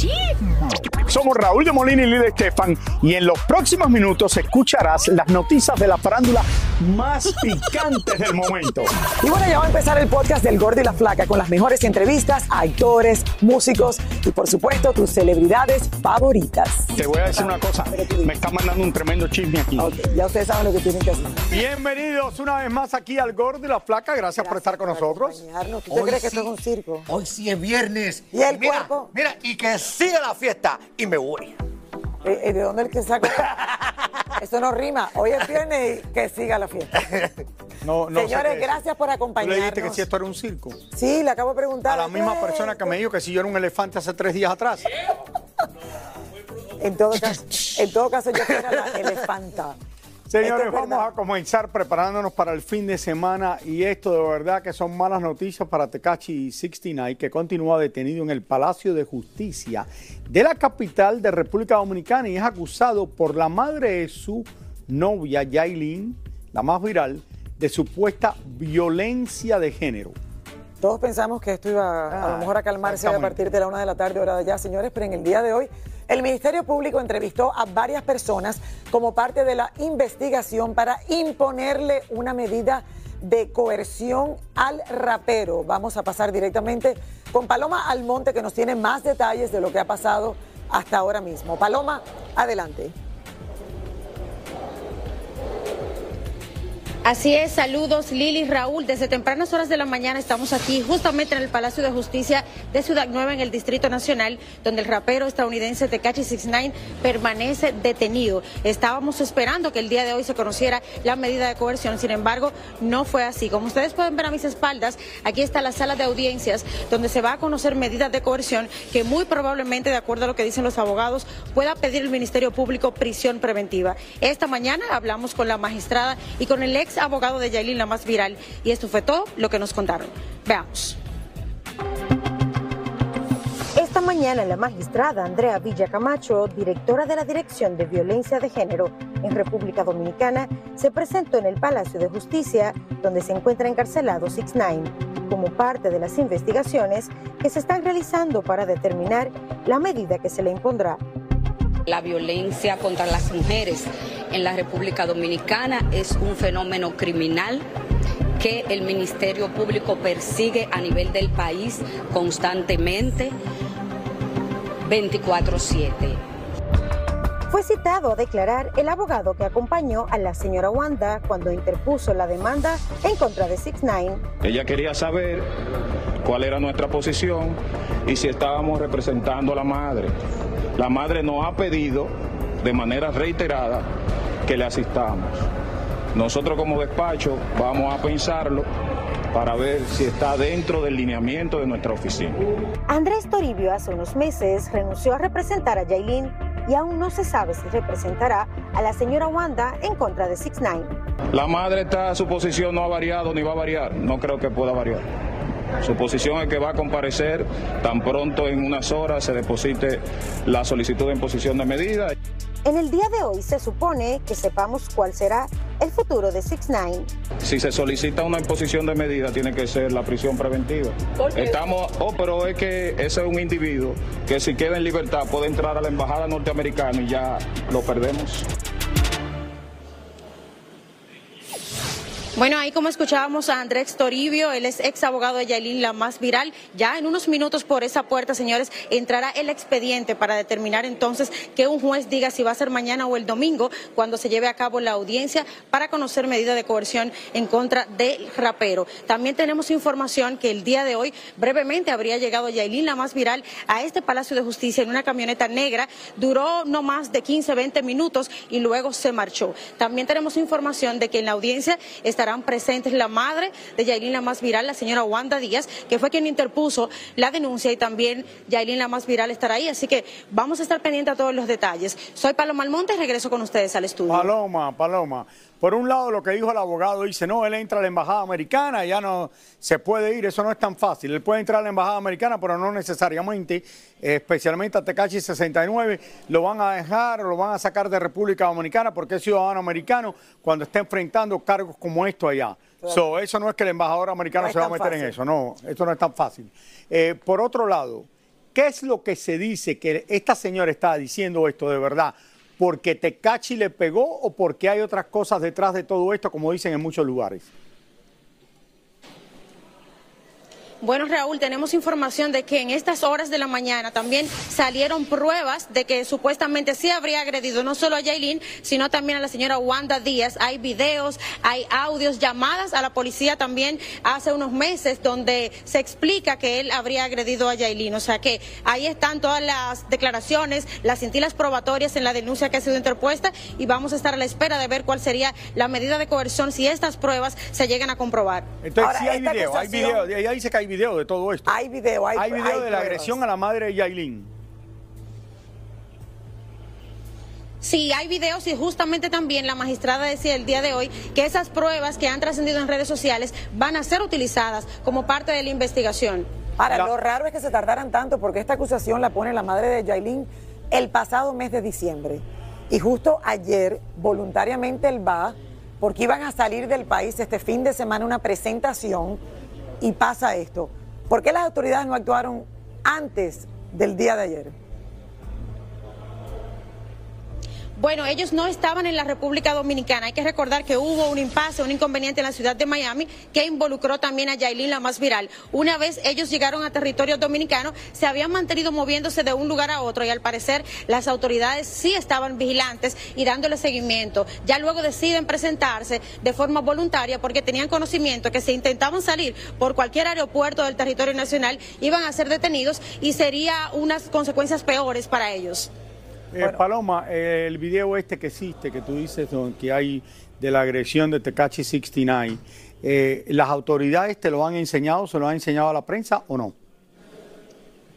Somos Raúl de Molina y Lidia Estefan y en los próximos minutos escucharás las noticias de la farándula más picantes del momento. Y bueno, ya va a empezar el podcast del Gordi y la Flaca con las mejores entrevistas a actores, músicos y por supuesto tus celebridades favoritas. Te voy a decir una cosa, me está mandando un tremendo chisme aquí. Ya ustedes saben lo que tienen que hacer. Bienvenidos una vez más aquí al Gordo y la Flaca, gracias, por estar con nosotros. ¿Tú te crees que esto es un circo? Hoy sí es viernes. ¿Y el mira, cuerpo? Mira, y que siga la fiesta. Y me voy. Eh, eh, ¿De dónde el que saca? Esto no rima. Hoy es viernes y que siga la fiesta. No, no sé Señores, es. gracias por Tú acompañarnos. le dijiste que si esto era un circo. Sí, le acabo de preguntar. A la misma persona que me dijo que si yo era un elefante hace tres días atrás. En todo caso, en todo caso yo fuera la elefanta. Señores, es vamos a comenzar preparándonos para el fin de semana y esto de verdad que son malas noticias para Tecachi 69 que continúa detenido en el Palacio de Justicia de la capital de República Dominicana y es acusado por la madre de su novia Yailin, la más viral, de supuesta violencia de género. Todos pensamos que esto iba a, Ah, lo mejor a calmarse a partir de la una de la tarde, hora de allá, señores, pero en el día de hoy el Ministerio Público entrevistó a varias personas como parte de la investigación para imponerle una medida de coerción al rapero. Vamos a pasar directamente con Paloma Almonte, que nos tiene más detalles de lo que ha pasado hasta ahora mismo. Paloma, adelante. Así es, saludos Lili, Raúl. Desde tempranas horas de la mañana estamos aquí justamente en el Palacio de Justicia de Ciudad Nueva en el Distrito Nacional, donde el rapero estadounidense Tekashi 69 permanece detenido. Estábamos esperando que el día de hoy se conociera la medida de coerción, sin embargo, no fue así. Como ustedes pueden ver a mis espaldas, aquí está la sala de audiencias donde se va a conocer medidas de coerción que muy probablemente, de acuerdo a lo que dicen los abogados, pueda pedir el Ministerio Público prisión preventiva. Esta mañana hablamos con la magistrada y con el ex abogado de Yailin, la más viral, y esto fue todo lo que nos contaron. Veamos. Esta mañana la magistrada Andrea Villa Camacho, directora de la Dirección de Violencia de Género en República Dominicana, se presentó en el Palacio de Justicia, donde se encuentra encarcelado 69, como parte de las investigaciones que se están realizando para determinar la medida que se le impondrá. La violencia contra las mujeres en la República Dominicana es un fenómeno criminal que el Ministerio Público persigue a nivel del país constantemente 24/7. Fue citado a declarar el abogado que acompañó a la señora Wanda cuando interpuso la demanda en contra de 69 Ella quería saber cuál era nuestra posición y si estábamos representando a la madre. La madre nos ha pedido de manera reiterada que le asistamos. Nosotros como despacho vamos a pensarlo para ver si está dentro del lineamiento de nuestra oficina. Andrés Toribio hace unos meses renunció a representar a Yailin y aún no se sabe si representará a la señora Wanda en contra de 69 La madre está, su posición no ha variado ni va a variar, no creo que pueda variar. Su posición es que va a comparecer tan pronto en unas horas se deposite la solicitud de imposición de medida. En el día de hoy se supone que sepamos cuál será el futuro de 69 Si se solicita una imposición de medida, tiene que ser la prisión preventiva. Estamos, oh, pero es que ese es un individuo que si queda en libertad puede entrar a la embajada norteamericana y ya lo perdemos. Bueno, ahí como escuchábamos a Andrés Toribio, él es ex abogado de Yailin, la más viral. Ya en unos minutos por esa puerta, señores, entrará el expediente para determinar entonces que un juez diga si va a ser mañana o el domingo cuando se lleve a cabo la audiencia para conocer medida de coerción en contra del rapero. También tenemos información que el día de hoy brevemente habría llegado Yailin, la más viral, a este Palacio de Justicia en una camioneta negra. Duró no más de 15, 20 minutos y luego se marchó. También tenemos información de que en la audiencia estarán presentes la madre de Yailin la más viral, la señora Wanda Díaz, que fue quien interpuso la denuncia y también Yailin la más viral estará ahí. Así que vamos a estar pendientes a todos los detalles. Soy Paloma Almonte regreso con ustedes al estudio. Paloma, Paloma. Por un lado, lo que dijo el abogado dice, no, él entra a la embajada americana, ya no se puede ir, eso no es tan fácil. Él puede entrar a la embajada americana, pero no necesariamente, especialmente a Tecachi 69, lo van a dejar o lo van a sacar de República Dominicana porque es ciudadano americano cuando está enfrentando cargos como esto allá. So, eso no es que el embajador americano No se va a meter en eso, no, esto no es tan fácil. Eh, por otro lado, ¿qué es lo que se dice que esta señora está diciendo esto de verdad? ¿Porque Tecachi le pegó o porque hay otras cosas detrás de todo esto, como dicen en muchos lugares? Bueno, Raúl, tenemos información de que en estas horas de la mañana también salieron pruebas de que supuestamente sí habría agredido no solo a Yailin, sino también a la señora Wanda Díaz. Hay videos, hay audios, llamadas a la policía también hace unos meses donde se explica que él habría agredido a Yailin. O sea que ahí están todas las declaraciones, las cintilas probatorias en la denuncia que ha sido interpuesta y vamos a estar a la espera de ver cuál sería la medida de coerción si estas pruebas se llegan a comprobar. Entonces Ahora, sí hay video, hay video, ella dice que hay video de todo esto. Hay video, hay Hay video hay de la agresión a la madre de Yailin. Sí, hay videos y justamente también la magistrada decía el día de hoy que esas pruebas que han trascendido en redes sociales van a ser utilizadas como parte de la investigación. Ahora, La- lo raro es que se tardaran tanto porque esta acusación la pone la madre de Yailin el pasado mes de diciembre. Y justo ayer, voluntariamente él va, porque iban a salir del país este fin de semana una presentación y pasa esto. ¿Por qué las autoridades no actuaron antes del día de ayer? Bueno, ellos no estaban en la República Dominicana. Hay que recordar que hubo un impasse, un inconveniente en la ciudad de Miami que involucró también a Yailin, la más viral. Una vez ellos llegaron a territorio dominicano, se habían mantenido moviéndose de un lugar a otro y al parecer las autoridades sí estaban vigilantes y dándole seguimiento. Ya luego deciden presentarse de forma voluntaria porque tenían conocimiento que si intentaban salir por cualquier aeropuerto del territorio nacional iban a ser detenidos y sería unas consecuencias peores para ellos. Eh, Paloma, eh, el video este que existe, que tú dices que hay de la agresión de Tecachi 69, eh, ¿las autoridades te lo han enseñado, se lo han enseñado a la prensa o no?